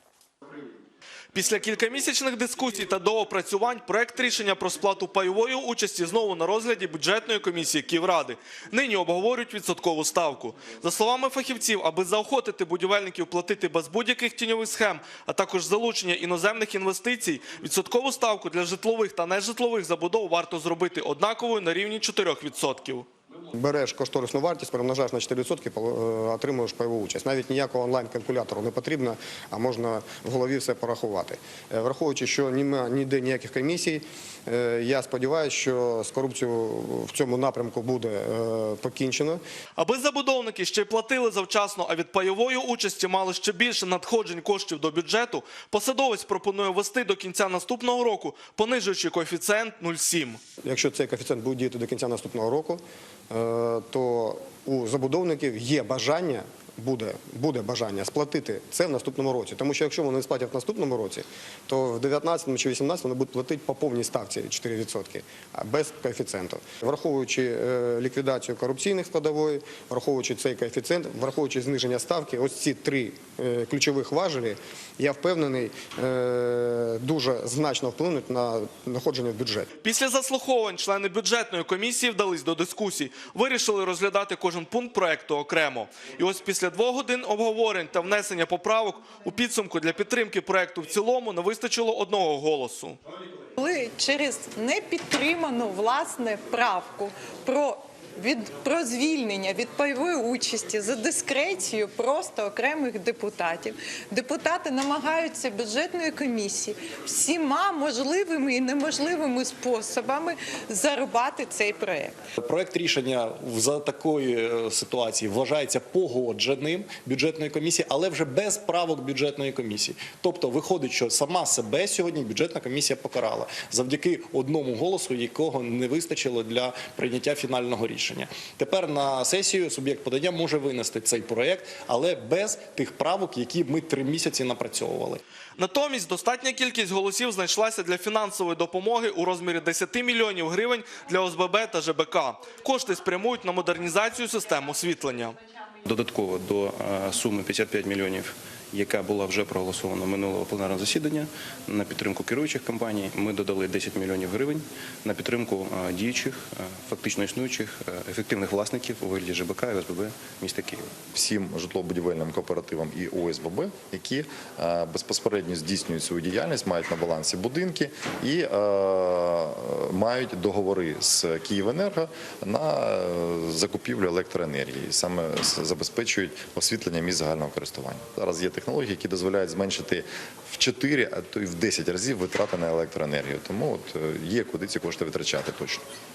Після кількамісячних дискусій та доопрацювань проект рішення про сплату пайової участі знову на розгляді бюджетної комісії Київради. Нині обговорюють відсоткову ставку. За словами фахівців, аби заохотити будівельників платити без будь-яких тіньових схем, а також залучення іноземних інвестицій, відсоткову ставку для житлових та нежитлових забудов варто зробити однаковою на рівні 4%. Береш кошторисну вартість, перемножаєш на 4%, е, отримуєш пайову участь. Навіть ніякого онлайн-калькулятору не потрібно, а можна в голові все порахувати. Е, Враховуючи, що нема ніде ніяких комісій, е, я сподіваюся, що з корупцією в цьому напрямку буде покінчено. Аби забудовники ще й платили завчасно, а від пайової участі мали ще більше надходжень коштів до бюджету, посадовець пропонує ввести до кінця наступного року, понижуючи коефіцієнт 0,7. Якщо цей коефіцієнт буде діяти до кінця наступного року, то у забудовників є бажання. Буде, буде бажання сплатити це в наступному році. Тому що якщо вони не сплатять в наступному році, то в 19 чи 18 вони будуть платити по повній ставці 4%, а без коефіцієнту. Враховуючи е, ліквідацію корупційних складової, враховуючи цей коефіцієнт, враховуючи зниження ставки, ось ці три е, ключових важелі, я впевнений, е, дуже значно вплинуть на находження в бюджеті. Після заслуховувань члени бюджетної комісії вдались до дискусій. Вирішили розглядати кожен пункт проекту окремо. І ось після двох годин обговорень та внесення поправок у підсумку для підтримки проекту в цілому не вистачило одного голосу. Через непідтриману власне правку про від про звільнення від пайової участі за дискрецією просто окремих депутатів. Депутати намагаються бюджетної комісії всіма можливими і неможливими способами зарубати цей проект. Проект рішення за такої е, ситуації вважається погодженим бюджетної комісії, але вже без правок бюджетної комісії. Тобто виходить, що сама себе сьогодні бюджетна комісія покарала завдяки одному голосу, якого не вистачило для прийняття фінального рішення. Тепер на сесію суб'єкт подання може винести цей проект, але без тих правок, які ми три місяці напрацьовували. Натомість достатня кількість голосів знайшлася для фінансової допомоги у розмірі 10 мільйонів гривень для ОСББ та ЖБК. Кошти спрямують на модернізацію систем освітлення. Додатково до е, суми 55 мільйонів, яка була вже проголосована минулого пленарного засідання на підтримку керуючих компаній, ми додали 10 мільйонів гривень на підтримку е, діючих, е, фактично існуючих е, ефективних власників у вигляді ЖБК і ОСББ міста Києва. всім житлово-будівельним кооперативам і ОСББ, які безпосередньо здійснюють свою діяльність, мають на балансі будинки і мають договори з Київенерго на е, закупівлю електроенергії, саме забезпечують освітлення місць загального користування. Зараз є технології, які дозволяють зменшити в 4, а то й в 10 разів витрати на електроенергію. Тому от е, є куди ці кошти витрачати точно.